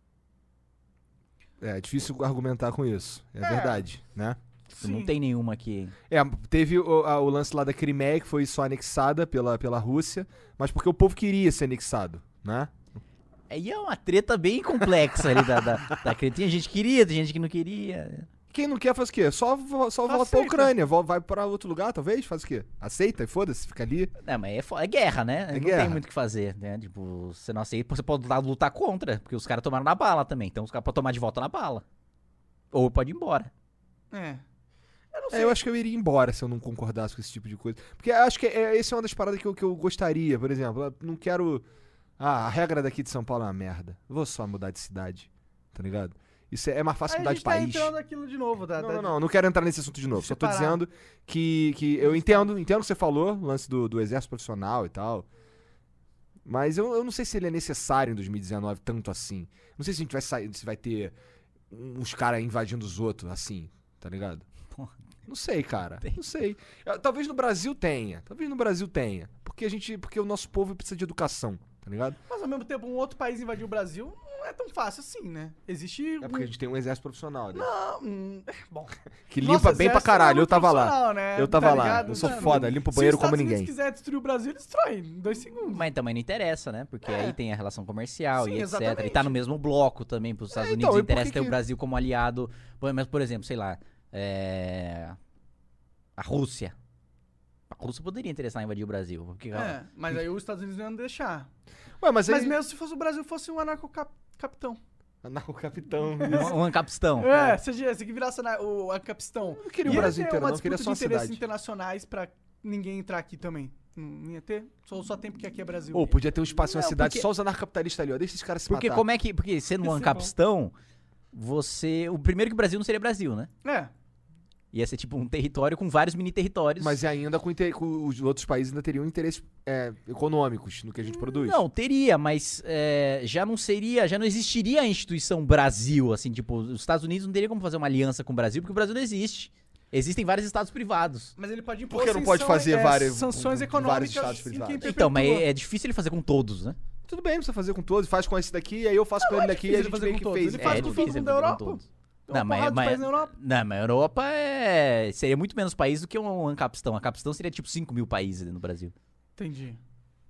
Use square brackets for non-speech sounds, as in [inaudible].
É difícil argumentar com isso. É, verdade, né? Tipo, não tem nenhuma aqui. É, teve o, a- o lance lá da Crimeia, que foi só anexada pela, pela Rússia, mas porque o povo queria ser anexado, né? Aí é uma treta bem complexa ali da, da, da treta. Tem gente que queria, tem gente que não queria. Quem não quer faz o quê? Só, vo- só volta pra Aceita. Ucrânia, vo- vai pra outro lugar, talvez, faz o quê? Aceita e foda-se, fica ali. Não, mas é, fo- é guerra, né? não guerra. tem muito o que fazer, né? Tipo, você não aceita, você pode lutar, lutar contra, porque os caras tomaram na bala também. Então os caras podem tomar de volta na bala. Ou pode ir embora. É. É, eu acho que eu iria embora se eu não concordasse com esse tipo de coisa. Porque eu acho que é, essa é uma das paradas que eu, que eu gostaria, por exemplo. Eu não quero. Ah, a regra daqui de São Paulo é uma merda. Vou só mudar de cidade, tá ligado? Isso é, é mais fácil Aí a mudar de gente tá país. entrando naquilo de novo. Da, Não, da- não, não, não quero entrar nesse assunto de novo. Só tô Separar. dizendo que, que eu entendo, entendo o que você falou, o lance do, do exército profissional e tal. Mas eu, eu não sei se ele é necessário em 2019 tanto assim. Não sei se a gente vai sair, se vai ter um, uns caras invadindo os outros assim, tá ligado? Porra. Não sei, cara. Não sei. Eu- Talvez no Brasil tenha. Talvez no Brasil tenha. Porque a gente, porque o nosso povo precisa de educação, tá ligado? Mas ao mesmo tempo, um outro país invadiu o Brasil não não é tão fácil assim, né? Existe. É porque a gente tem um exército profissional, né? Ah, hum, é, bom. [laughs] Que Nosso limpa bem pra exército é caralho. Eu muito tava lá. profissional, né? Eu tava Tá lá. ligado? Eu sou Mano, foda. Limpo o banheiro como ninguém. Se os Estados Unidos quiser destruir o Brasil, ele destrói em dois segundos. Mas também não interessa, né? Porque É. aí tem a relação comercial Sim, e etc. E tá exatamente. no mesmo bloco também pros Estados então, Unidos. e por interessa que ter que- o Brasil como aliado. Bom, Mas, por exemplo, sei lá. é, A Rússia. A Rússia poderia interessar em invadir o Brasil. Porque, É, mas aí os Estados Unidos não iam deixar. Ué, mas Mas aí... mesmo se fosse o Brasil, fosse um anarcocapitão. Anarco-capitão. Um, um ancapistão. Ah, É, se se que virasse ana- o anarcapistão. não queria o Ia Brasil ter inteiro, uma não, queria disputa só a de interesses cidade. internacionais pra ninguém entrar aqui também. Não ia ter? Só, só tem porque aqui é Brasil. Ou podia ter um espaço na Não, cidade porque- só os anarcapitalistas ali, ó. Deixa esses caras se Porque matar. como é que. Porque sendo um ancapistão, você. O primeiro que o Brasil não seria Brasil, né? É. Ia ser tipo um território com vários mini territórios. Mas ainda com, inter- com os outros países ainda teriam interesses é, econômicos no que a Hum, gente produz. Não, teria, mas é, já não seria, já não existiria a instituição Brasil, assim, tipo, os Estados Unidos não teria como fazer uma aliança com o Brasil, porque o Brasil não existe. Existem vários estados privados. Mas ele pode impor Por que não pode sanção- fazer é, vários- sanções vários econômicas estados em privados? quem Então, mas perpetua. é, é difícil ele fazer com todos, né? Tudo bem, precisa fazer com todos. Faz com esse daqui, aí eu faço com Não, ele é daqui e a difícil gente fazer meio com que todos. fez. Ele faz é com todo difícil mundo fazer da com Europa. todos. Tem uma Não, mas, é, porrada de mas- país na Europa. não, mas a Europa é, seria muito menos país do que um Ancapistão. Um Ancapistão seria tipo 5 mil países dentro do Brasil. Entendi.